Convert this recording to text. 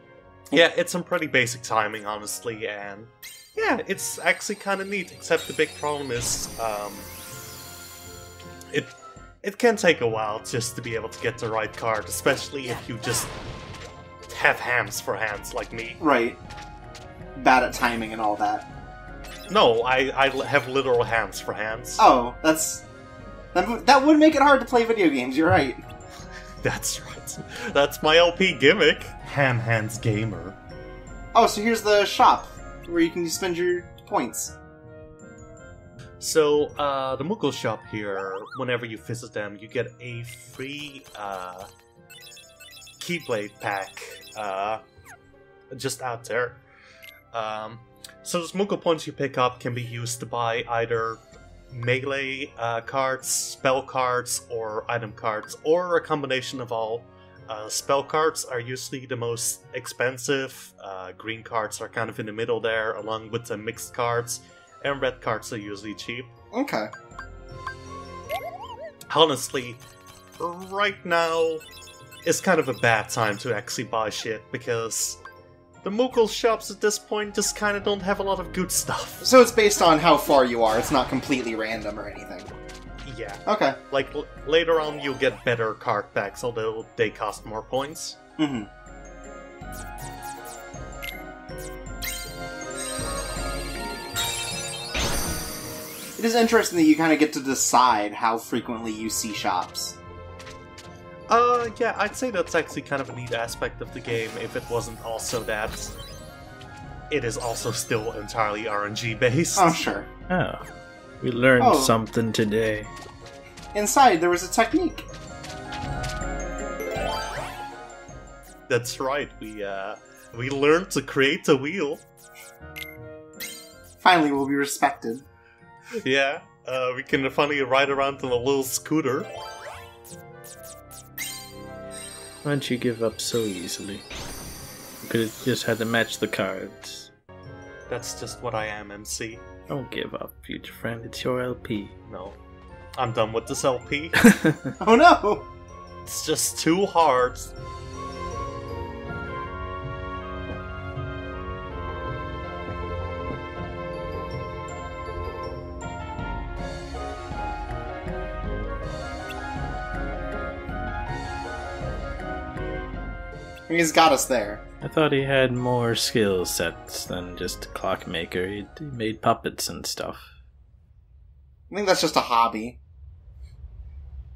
Yeah, it's some pretty basic timing, honestly, and yeah, it's actually kind of neat. Except the big problem is, um, it it can take a while just to be able to get the right card, especially if you just have hands for hands like me. Right. Bad at timing and all that. No, I, I have literal hands for hands. Oh, that's. That, that would make it hard to play video games, you're right. That's right. That's my LP gimmick. Ham hands gamer. Oh, so here's the shop where you can spend your points. So, uh, the Moogle shop here, whenever you visit them, you get a free, uh, Keyblade pack, uh, just out there. Um, so those Moogle points you pick up can be used to buy either melee uh, cards, spell cards, or item cards, or a combination of all. Uh, spell cards are usually the most expensive. Uh, green cards are kind of in the middle there, along with the mixed cards and red cards are usually cheap. Okay. Honestly, right now is kind of a bad time to actually buy shit because the Moogle shops at this point just kind of don't have a lot of good stuff. So it's based on how far you are. It's not completely random or anything. Yeah. Okay. Like l- later on, you'll get better card packs, although they cost more points. Mm-hmm. It is interesting that you kind of get to decide how frequently you see shops. Uh, yeah, I'd say that's actually kind of a neat aspect of the game if it wasn't also that it is also still entirely RNG based. Oh, sure. Oh, we learned Oh. something today. Inside, there was a technique. That's right. We uh, we learned to create a wheel. Finally, we'll be respected. Yeah, uh, we can finally ride around on a little scooter. Why don't you give up so easily? You could have just had to match the cards. That's just what I am, MC. Don't give up, future friend. It's your LP. No, I'm done with this LP. Oh no! it's just too hard. He's got us there. I thought he had more skill sets than just a clockmaker. He he made puppets and stuff. I think that's just a hobby.